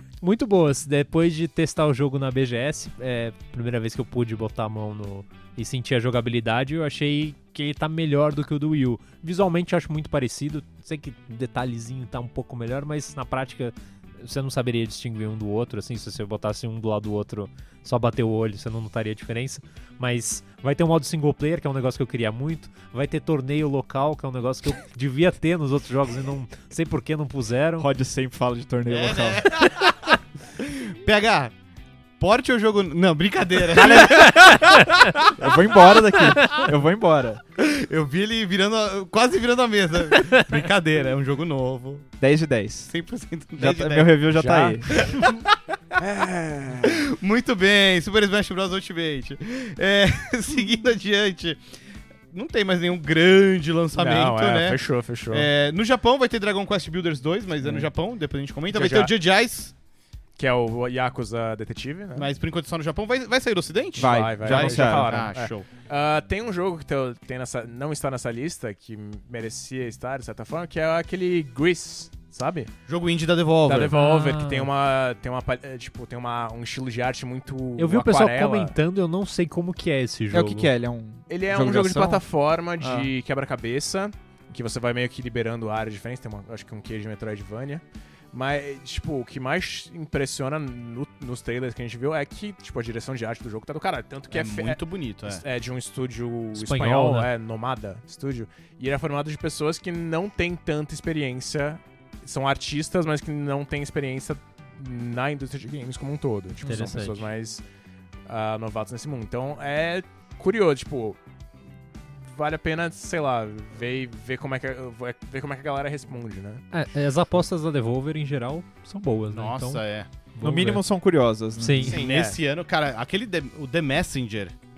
Muito boas. Depois de testar o jogo na BGS, é primeira vez que eu pude botar a mão no e sentir a jogabilidade, eu achei que ele tá melhor do que o do Wii U. Visualmente eu acho muito parecido. Sei que o detalhezinho tá um pouco melhor, mas na prática você não saberia distinguir um do outro, assim, se você botasse um do lado do outro, só bater o olho, você não notaria a diferença. Mas vai ter um modo single player, que é um negócio que eu queria muito. Vai ter torneio local, que é um negócio que eu devia ter nos outros jogos e não sei por que não puseram. Rod sempre fala de torneio local. PH, porte o jogo. Não, brincadeira. Eu vou embora daqui. Eu vou embora. Eu vi ele virando, a- quase virando a mesa. brincadeira, é um jogo novo. 10 de 10. 100% Já 10 tá- de 10. meu review já, tá Já? aí. Muito bem, Super Smash Bros. Ultimate. É, seguindo adiante, não tem mais nenhum grande lançamento, Não, é, né? Fechou, fechou. É, no Japão vai ter Dragon Quest Builders 2, mas é no Japão, depois a gente comenta. Já, vai já. ter o Jedi Eyes, Que é o Yakuza Detetive, né? É. mas por enquanto só no Japão. Vai, vai sair do Ocidente? Vai, Vai, vai, já vai, anunciaram. já falaram. Ah, É. show. Ah, tem um jogo que tá- tem nessa, não está nessa lista, que merecia estar, de certa forma, que é aquele Grease, sabe? Jogo indie da Devolver. Da Devolver, Ah. que tem uma. Tem uma. pa- é, Tipo, tem uma, um estilo de arte muito. Eu vi o pessoal aquarela. comentando, eu não sei como que é esse jogo. É o que que é? Ele é um... Ele é Jogo um de jogo de ação? plataforma Ah. de quebra-cabeça, que você vai meio que liberando áreas diferentes, tem uma, acho que um queijo de Metroidvania. Mas, tipo, o que mais impressiona no- nos trailers que a gente viu é que, tipo, a direção de arte do jogo tá do caralho. Tanto que Que é, é, fe- muito bonito, é. é de um estúdio Espanhol, espanhol, né? é Nomada Studio, e ele é formado de pessoas que não têm tanta experiência, são artistas, mas que não têm experiência na indústria de games como um todo. Tipo, são Interessante. pessoas mais ah, novatos nesse mundo. Então é curioso, tipo, vale a pena, sei lá, ver, e ver como é que a- ver como é que a galera responde, né? É, as apostas da Devolver, em geral, são boas, né? Nossa, Então, é. No vamos mínimo ver. são curiosas, né? Sim. Sim, nesse ano, cara, aquele The- o The Messenger